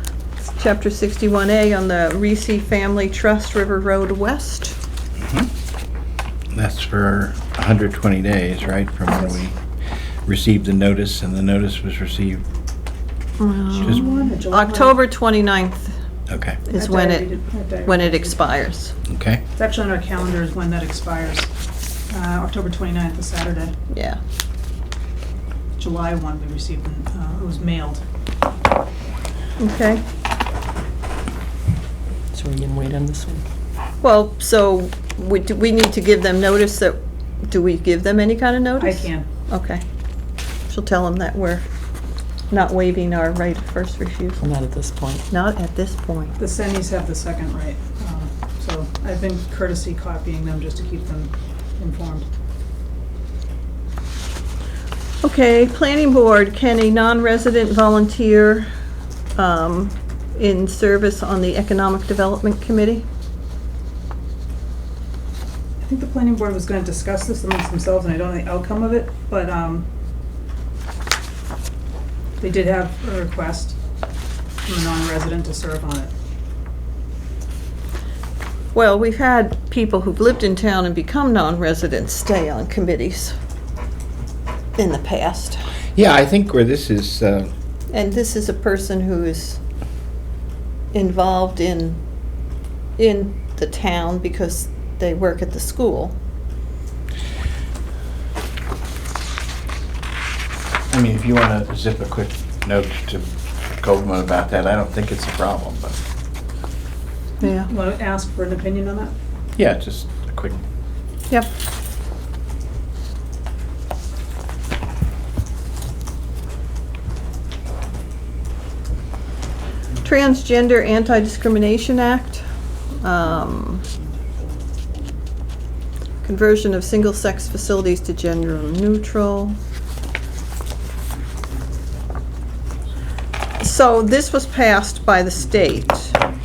Chapter 61A on the Reese Family Trust River Road West. That's for 120 days, right, from when we received the notice, and the notice was received just, October 29th okay, is when it, when it expires. okay. It's actually on our calendar is when that expires. Uh, October 29th is Saturday. Yeah. July 1, we received, uh, it was mailed. Okay. So we can wait on this one? Well, so we, do we need to give them notice that, do we give them any kind of I notice? can. Okay. She'll tell them that we're not waiving our right of first refusal. Not at this point. Not at this point. The Sennies have the second right, um, so I've been courtesy copying them just to keep them informed. Okay, planning board, can a non-resident volunteer um, in service on the Economic Development Committee? I think the planning board was gonna discuss this amongst themselves, and I don't know the outcome of it, but, um, they did have a request from a non-resident to serve on it. Well, we've had people who've lived in town and become non-residents stay on committees in the past. Yeah, I think where this is, uh, And this is a person who is involved in, in the town because they work at the school. I mean, if you want to zip a quick note to Goldman about that, I don't think it's a problem, but, Yeah. Wanna ask for an opinion on that? yeah, just a quick, Yep. Transgender Anti-Discrimination Act. um, Conversion of single-sex facilities to gender neutral. So this was passed by the state.